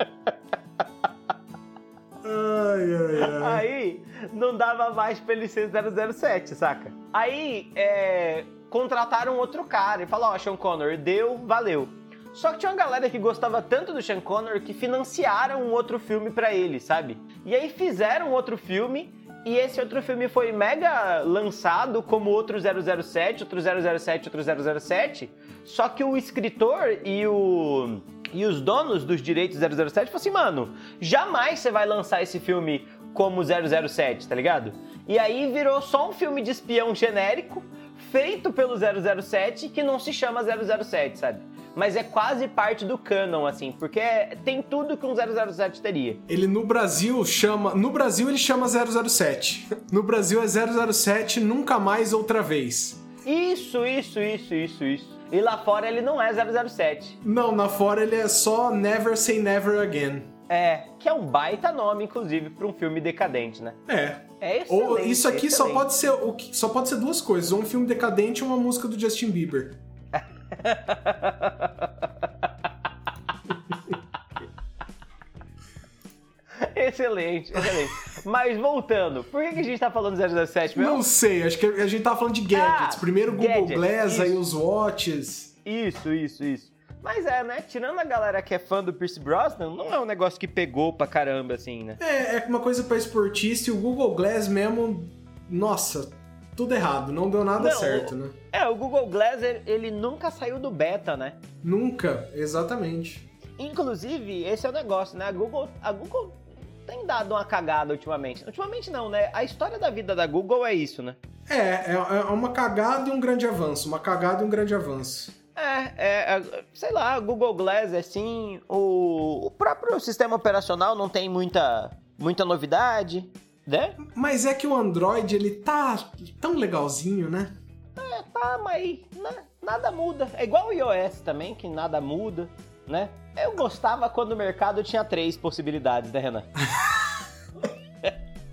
Ai, ai, ai. Aí não dava mais pra ele ser 007, saca? Aí é, contrataram outro cara e falaram, ó, Sean Connery, deu, valeu. Só que tinha uma galera que gostava tanto do Sean Connery que financiaram um outro filme pra ele, sabe? E aí fizeram um outro filme e esse outro filme foi mega lançado como outro 007, outro 007, outro 007. Só que o escritor e o e os donos dos direitos 007 falaram assim, mano, jamais você vai lançar esse filme como 007, tá ligado? E aí virou só um filme de espião genérico feito pelo 007 que não se chama 007, sabe? Mas é quase parte do canon, assim, porque é- tem tudo que um 007 teria. Ele no Brasil chama. No Brasil ele chama 007. No Brasil é 007 nunca mais outra vez. Isso, isso, isso, isso, isso. E lá fora ele não é 007. Não, na fora ele é só Never Say Never Again. É, que é um baita nome, inclusive, pra um filme decadente, né? É. É isso. Ou isso aqui só pode ser o que, só pode ser duas coisas, ou um filme decadente ou uma música do Justin Bieber. Excelente, excelente. Mas voltando, por que, que a gente tá falando 007 mesmo? Não sei, acho que a gente tava falando de gadgets. Ah, Primeiro o Google gadgets, Glass, aí isso. os watches. Isso, isso, isso. Mas é, né? Tirando a galera que é fã do Pierce Brosnan, não é um negócio que pegou pra caramba, assim, né? É, é uma coisa pra esportista e o Google Glass mesmo, nossa, tudo errado, não deu nada Não, certo, né? É, o Google Glass, ele- ele nunca saiu do beta, né? Nunca, exatamente. Inclusive, esse é o negócio, né? A Google, a Google tem dado uma cagada ultimamente. Ultimamente não, né? A história da vida da Google é isso, né? É, é, é uma cagada e um grande avanço, uma cagada e um grande avanço. É, é, é, sei lá, o Google Glass, assim, o, o próprio sistema operacional não tem muita, muita novidade, né? Mas é que o Android, ele tá tão legalzinho, né? É, tá, mas né, nada muda. É igual o iOS também, que nada muda, né? Eu gostava quando o mercado tinha três possibilidades, né, Renan?